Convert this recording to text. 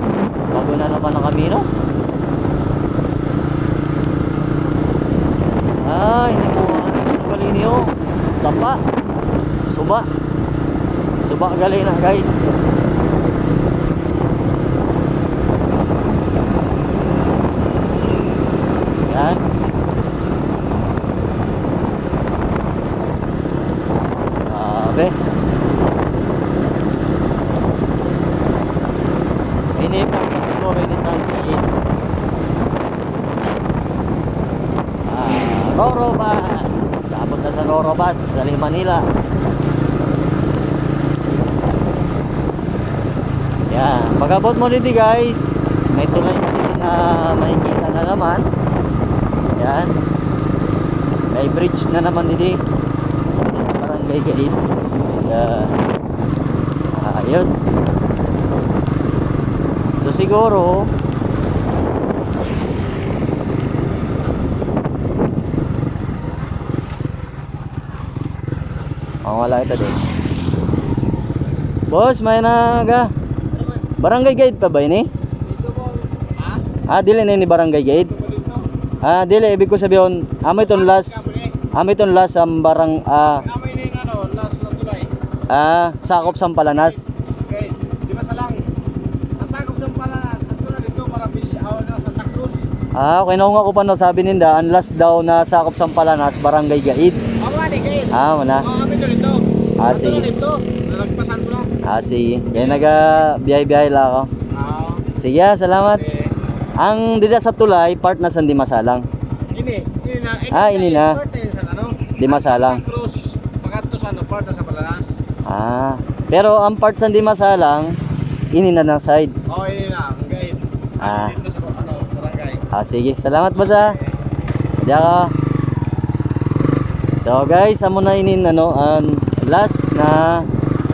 Bago na naman ang kamino. Ay, hindi mo galing niyo. Sapa. Suba. Suba galing na, guys. Yan. Grabe. Pinipag pa siguro ni Santi. Ah, Roro Bus. Dapat na sa Roro Bus, sa Manila. Yan. Pag-abot mo dito guys, may tulay na dito na makikita na naman. Yan. May bridge na naman dito. Dito sa barangay Gait. Yan. Ayos. So siguro kita din. Boss, may naga. Barangay guide pa ba ini? Ha? Ah, dili na ni barangay guide. Ah, dili ibig ko sabihin, amo itong last amo itong last ang barang ah, na na ah sakop sa Palanas. Okay, di ba sa lang? Ang sakop sa pala na, ang tulad dito para bilihaw na Santa Cruz. Ah, okay na nga ko pa no sabi ninda, ang last daw na sakop sa Palanas, barangay. Ako nga di kayo. Ah, wala. Dito. Ah, Ang sige. nalagpasan ko na. Ah, sige. Kaya naga biyay-biyay la ako. Ah, Sige, ah, salamat. eh, Ang dida sa tulay, part na sa Dimasalang. Ini, ini na. eh, Ah, ini na. Parte sa ano? Di masalang. Santa Cruz. Pagkat sa ano, parte sa Palanas. Ah, pero ang part sa Dimasalang, ini na ng side. Oh, ini na, ang guide. Ah. Dito sa ano, barangay. Ah, sige. Salamat boss ah. Diya ka. So guys, amo na inin ano, ang last na